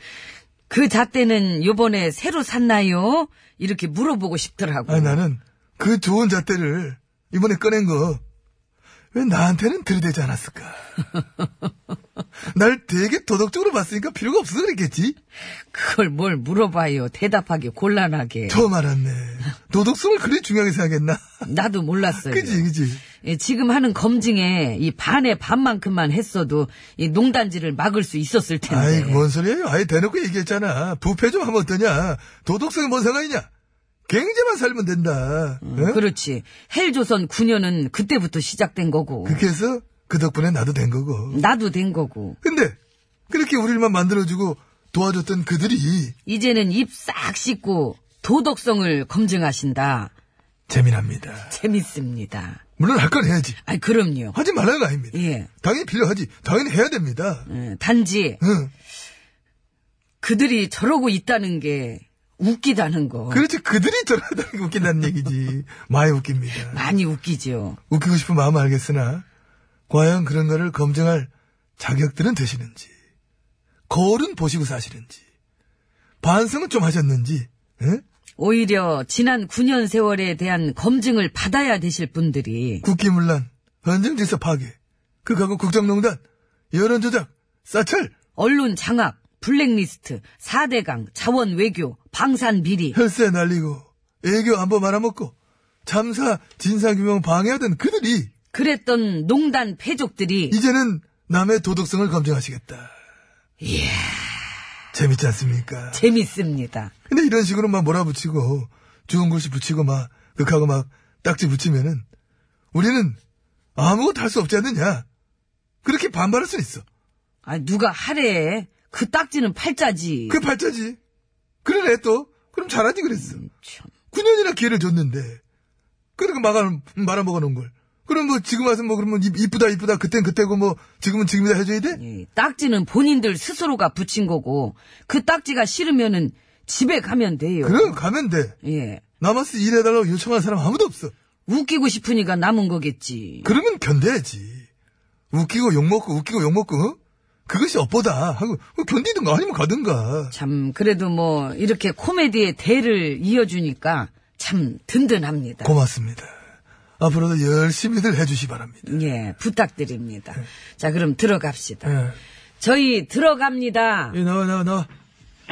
그 잣대는 요번에 새로 샀나요? 이렇게 물어보고 싶더라고. 아니, 나는 그 좋은 잣대를 이번에 꺼낸 거, 왜 나한테는 들이대지 않았을까? 날 되게 도덕적으로 봤으니까 필요가 없어 그랬겠지? 그걸 뭘 물어봐요. 대답하기 곤란하게. 처음 알았네. 도덕성을 그리 중요하게 생각했나? 나도 몰랐어요. 그지, 그지. 예, 지금 하는 검증에 이 반의 반만큼만 했어도 이 농단지를 막을 수 있었을 텐데. 아이, 뭔 소리예요? 아예 대놓고 얘기했잖아. 부패 좀 하면 어떠냐? 도덕성이 뭔 상관이냐? 경제만 살면 된다. 어? 그렇지. 헬조선 9년은 그때부터 시작된 거고. 그렇게 해서 그 덕분에 나도 된 거고. 나도 된 거고. 근데 그렇게 우리를만 만들어주고 도와줬던 그들이 이제는 입 싹 씻고 도덕성을 검증하신다. 재미납니다. 재밌습니다. 물론 할 건 해야지. 아, 그럼요. 하지 말라는 거 아닙니다. 예. 당연히 필요하지. 당연히 해야 됩니다. 어, 단지 응. 그들이 저러고 있다는 게 웃기다는 거. 그렇지. 그들이 저러다 웃긴다는 얘기지. 많이 웃깁니다. 많이 웃기죠. 웃기고 싶은 마음은 알겠으나 과연 그런 거를 검증할 자격들은 되시는지 거울은 보시고 사시는지 반성은 좀 하셨는지 응? 오히려 지난 9년 세월에 대한 검증을 받아야 되실 분들이 국기문란 헌정질서 파괴 그거하고 국정농단 여론조작 사찰 언론 장악, 블랙리스트, 4대강, 자원 외교, 방산 비리. 혈세 날리고 애교 안보 말아먹고 참사 진상규명 방해하던 그들이 그랬던 농단 패족들이 이제는 남의 도덕성을 검증하시겠다 재밌지 않습니까 재밌습니다. 근데 이런 식으로 막 몰아붙이고 좋은 글씨 붙이고 막 극하고 막 딱지 붙이면은 우리는 아무것도 할 수 없지 않느냐 그렇게 반발할 수 있어 아, 누가 하래. 그 딱지는 팔자지. 그게 발자지 그러네 또 그럼 잘하지 그랬어 참. 9년이나 기회를 줬는데 그러니까 막아 말아먹어 놓은 걸 그럼 뭐 지금 와서 뭐 그러면 이- 이쁘다 이쁘다 그땐 그때고 뭐 지금은 지금이다 해줘야 돼? 예, 딱지는 본인들 스스로가 붙인 거고 그 딱지가 싫으면은 집에 가면 돼요. 그럼 가면 돼 예. 남아서 일해달라고 요청한 사람 아무도 없어 웃기고 싶으니까 남은 거겠지. 그러면 견뎌야지. 웃기고 욕먹고, 웃기고 욕먹고, 어? 그것이 업보다 하고 뭐 견디든가 아니면 가든가. 참 그래도 뭐 이렇게 코미디의 대를 이어주니까 참 든든합니다. 고맙습니다. 앞으로도 열심히들 해주시 바랍니다. 예, 부탁드립니다. 자, 그럼 들어갑시다. 예. 저희 들어갑니다. 예, 나와, 나와, 나와.